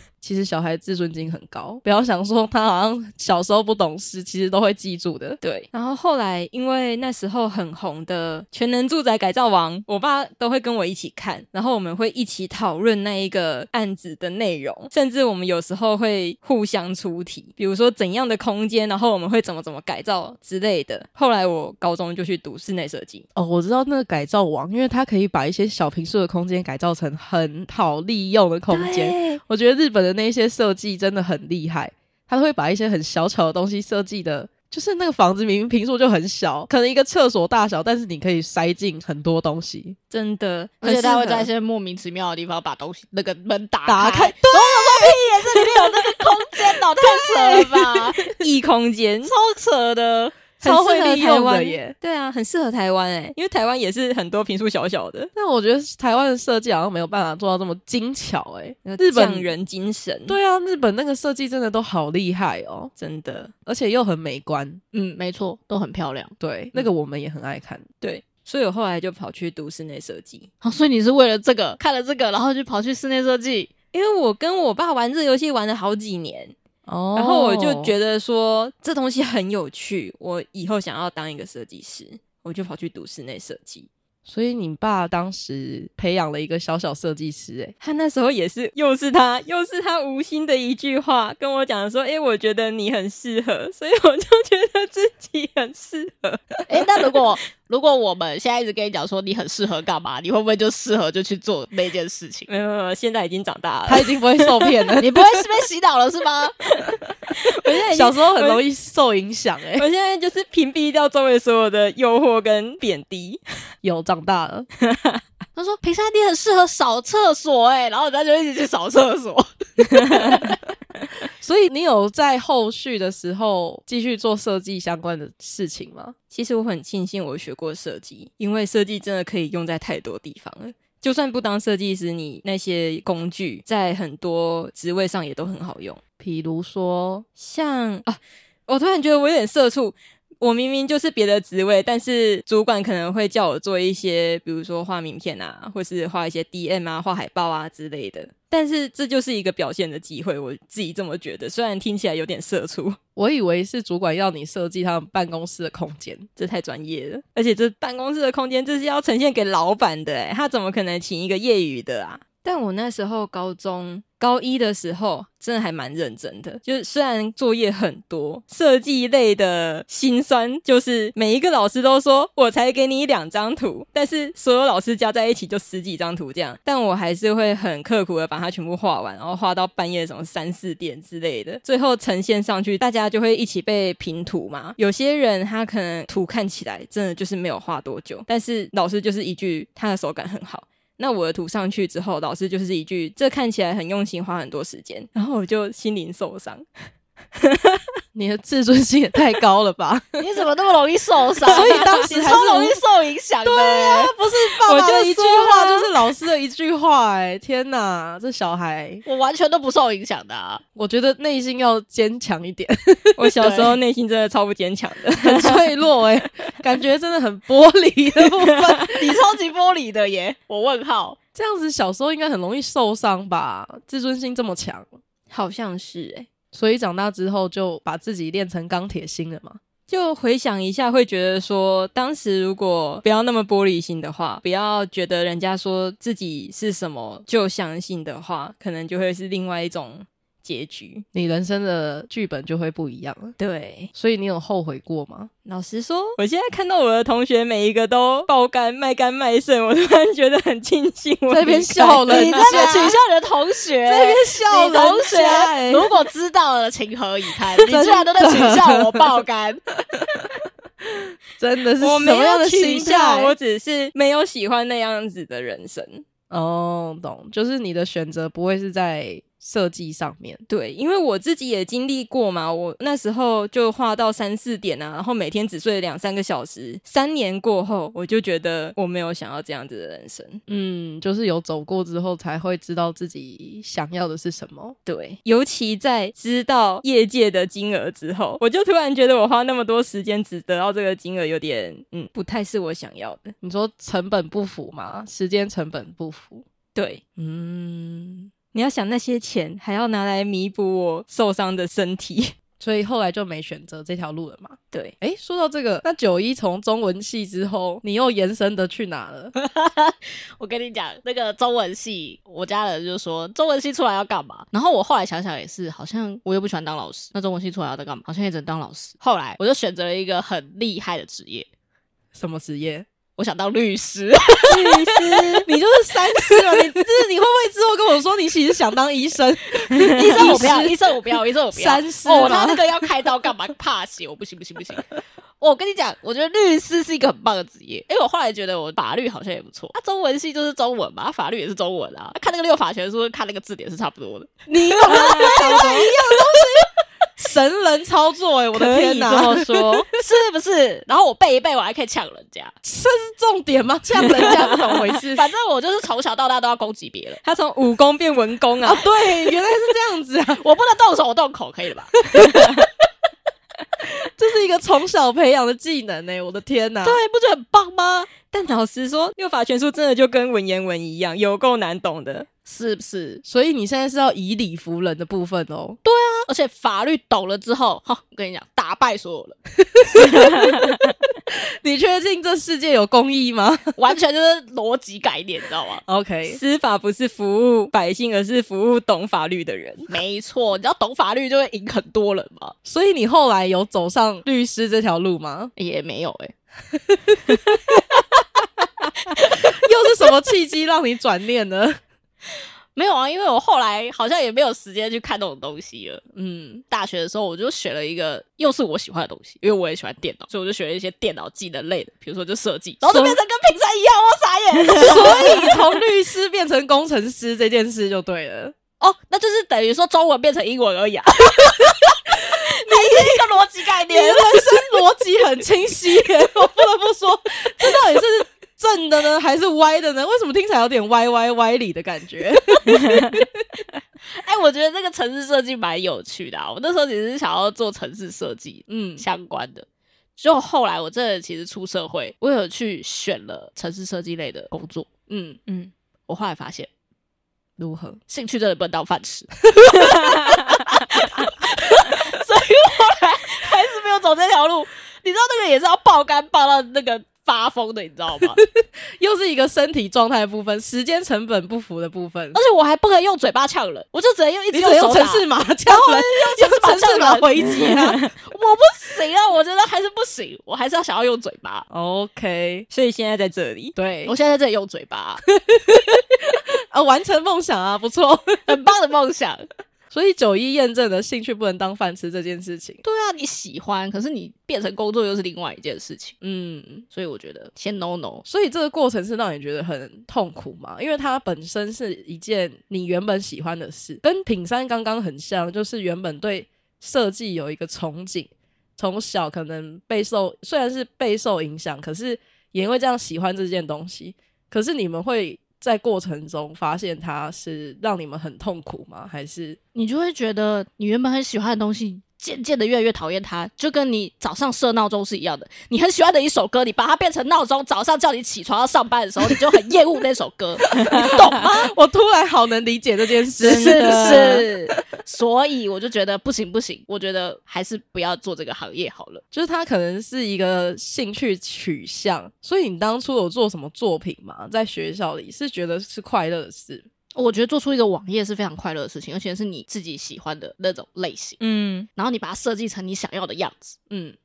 其实小孩自尊心很高， 不要想说他好像小时候不懂事，其实都会记住的。对，然后后来因为那时候很红的《全能住宅改造王》，我爸都会跟我一起看，然后我们会一起讨论那一个案子的内容，甚至我们有时候会互相出题，比如说怎样的空间，然后我们会怎么怎么改造之类的。后来我高中就去读室内设计，哦，我知道那个改造王，因为他可以把一些小平数的空间改造成很好利用的空间。对我觉得日本的那些设计真的很厉害，他会把一些很小巧的东西设计的，就是那个房子明明平数就很小，可能一个厕所大小，但是你可以塞进很多东西。真的，而且他会在一在些莫名其妙的地方把东西那个门打打开，开然后我想说：“屁呀，这里面有那个空间哦，太扯了吧，异空 间，超扯的。”超会 很适合利台用的湾耶！对啊，很适合台湾哎、因为台湾也是很多平数小小的，但我觉得台湾的设计好像没有办法做到这么精巧哎、日日本本人精神，，对啊，日本那个设计真的都好厉害哦，真的。而且又很美观。嗯，没错，都很漂亮。对，那个我们也很爱看。对，所以我后来就跑去读室内设计，哦，所以你是为了这个看了这个，然后就跑去室内设计。因为我跟我爸玩这个游戏玩了好几年，哦然后我就觉得说这东西很有趣，我以后想要当一个设计师，我就跑去读室内设计。所以你爸当时培养了一个小小设计师、欸，他那时候也是，又是他，又是他无心的一句话跟我讲说：“诶、我觉得你很适合。”所以我就觉得自己很适合。 哎、 那如果如果我们现在一直跟你讲说你很适合干嘛，你会不会就适合就去做那件事情？ 没有没有没有，现在已经长大了， 他已经不会受骗 了。你不会是被洗脑了是吗？ 我现在已经小 时候很容易受影响、欸，我现在就是屏蔽掉周围所有的诱惑跟贬低。 有长大了，他说：“平山，你很适合扫厕所、欸，哎，然后人家就一直去扫厕所。所以你有在后续的时候继续做设计相关的事情吗？其实我很庆幸我学过设计，因为设计真的可以用在太多地方了。就算不当设计师，你那些工具在很多职位上也都很好用。比如说，像啊，我突然觉得我有点社畜。我明明就是别的职位，但是主管可能会叫我做一些，比如说画名片啊，或是画一些 DM 啊、画海报啊之类的。但是这就是一个表现的机会，我自己这么觉得。虽然听起来有点社畜， 我以为是主管要你设计他们办公室的空间，这太专业了，而且这办公室的空间这是要呈现给老板的，哎，他怎么可能请一个业余的啊？但我那时候高中高一的时候，真的还蛮认真的，就是虽然作业很多，设计类的辛酸就是每一个老师都说我才给你两张图，但是所有老师加在一起就十几张图这样，但我还是会很刻苦的把它全部画完，然后画到半夜什么三四点之类的，最后呈现上去，大家就会一起被评图嘛。有些人他可能图看起来真的就是没有画多久，但是老师就是一句他的手感很好。那我的图上去之后，老师就是一句：“这看起来很用心，花很多时间。”然后我就心灵受伤。 你的自尊心也太高了 吧？你怎么那么容易受 伤？所以当时你还超是容易受影响的、啊，不是爸爸我就的一句说啊话，就是老师的一句话、哎，天哪，这小孩，我完全都不受影响的、啊。我觉得内心要坚强一点，我小时候内心真的超不坚强的。很脆弱、哎，感觉真的很玻璃的部分。 你超级玻璃的耶！我问号，这样子小时候应该很容易受伤吧？自尊心这么强，好像是哎、所以长大之后就把自己练成钢铁心了嘛。就回想一下，会觉得说，当时如果不要那么玻璃心的话，不要觉得人家说自己是什么就相信的话，可能就会是另外一种结局。你人生的剧本就会不一样了。对，所以你有后悔过吗？老实说，我现在看到我的同学每一个都爆肝、卖肝、卖肾，我突然觉得很庆幸我离开。在那边笑了你在那取笑你的同学，哎在那边笑你人同家学欸如果知道了，情何以堪？你居然都在取笑我爆肝，真的是我什没么样有的取心笑，态？我只是没有喜欢那样子的人生。哦，懂，就是你的选择不会是在设计上面。对，因为我自己也经历过嘛，我那时候就画到三四点啊，然后每天只睡两三个小时。三年过后，我就觉得我没有想要这样子的人生。嗯，就是有走过之后才会知道自己想要的是什么。对，尤其在知道业界的金额之后，我就突然觉得我花那么多时间只得到这个金额，有点嗯，不太是我想要的。你说成本不符吗？时间成本不符。对，嗯，你要想那些钱还要拿来弥补我受伤的身体。所以后来就没选择这条路了嘛。 对，诶，说到这个，那九一从中文系之后，你又延伸的去哪了？我跟你讲，那个中文系，我家人就说中文系出来要干嘛？然后我后来想想也是，好像我又不喜欢当老师，那中文系出来要在干嘛？好像也只能当老师。后来我就选择了一个很厉害的职业，什么职业？我想当律师。律师。你就是三师了，你就是你会不会哎之后跟我说你其实想当医生？ 医生我不要，医生我不要，医生我不要。三师哦，他吗那个要开刀干嘛？怕血， 我不行不行不行。我跟你讲，我觉得律师是一个很棒的职业，因为我后来觉得我法律好像也不错。啊，中文系就是中文嘛，啊法律也是中文啊。啊看那个六法全书，看那个字典是差不多 的。你有没有想到一样东西？神人操作哎、我的可天以这哪！么说，是不是？然后我背一背，我还可以呛人家。 这是重点吗？这样人家是怎么回 事反正我就是从小到大都要攻击别人，他从武功变文功啊啊？， 对，原来是这样子啊！我不能动手，我动口可以 了吧？这是一个从小培养的技能哎、我的天哪！对，不觉得很棒吗？但老实说，六法全书真的就跟文言文一样，有够难懂的。是不是？所以你现在是要以理服人的部分哦。而且法律懂了之后，哈，我跟你讲，打败所有人。你确定这世界有公义吗完全就是逻辑概念，你知道吗？ ？OK，司法不是服务百姓，而是服务懂法律的人。 没错，你知道懂法律就会赢很多人吗？所以你后来有走上律师这条路吗？ 也没有哎、又是什么契机让你转念 呢？没有啊，因为我后来好像也没有时间去看那种东西了。嗯，大学的时候我就选了一个又是我喜欢的东西，因为我也喜欢电脑，所以我就学了一些电脑技能类的，比如说就设计，然后就变成跟平常一样，我傻眼。所以从律师变成工程师这件事就对了。 哦，那就是等于说中文变成英文而 已啊。还是一个逻辑概你的念人，生逻辑很清晰耶，我不得不说，这到底是正的呢，还是歪的呢？为什么听起来有点歪歪歪理的感觉？ 哎、我觉得那个城市设计蛮有趣的、啊。我那时候其实是想要做城市设计，嗯，相关的。就后来我真的其实出社会，我有去选了城市设计类的工作。嗯，嗯，我后来发现，如何？ 兴趣真的不能当饭吃， 所以后来还是没有走这条路。你知道那个也是要爆肝爆到那个发疯的，你知道吗？ 而又是一个身体状态部分，时间成本不符的部分。且我还不可以用嘴巴呛人，我就只能用一直你只用能手用打城市麻将人，用城市麻城市将麻人回击啊。我不行啊，我觉得还是不行，我还是要想要用嘴巴。 OK，所以现在在这里，对我，现在在这里用嘴巴、啊，完成梦想啊，不错。 很棒的梦想。 所以九一验证了兴趣不能当饭吃这件事情。对啊，你喜欢，可是你变成工作又是另外一件事情， 嗯，所以我觉得先 no no。所以这个过程是让你觉得很痛苦嘛？因为它本身是一件你原本喜欢的事，跟品山刚刚很像，就是原本对设计有一个憧憬，从小可能备受虽然是备受影响，可是也因为这样喜欢这件东西。可是你们会在过程中发现它是让你们很痛苦吗？还是你就会觉得你原本很喜欢的东西，渐渐的越来越讨厌它，就跟你早上设闹钟是一样的。你很喜欢的一首歌，你把它变成闹钟，早上叫你起床要上班的时候，你就很厌恶那首歌， 你懂吗？我突然好能理解这件事，是不是？所以我就觉得不行不行，我觉得还是不要做这个行业好了。就是它可能是一个兴趣取向，所以你当初有做什么作品吗？在学校里是觉得是快乐的事，我觉得做出一个网页是非常快乐的事情，而且是你自己喜欢的那种类型，嗯，然后你把它设计成你想要的样子，嗯，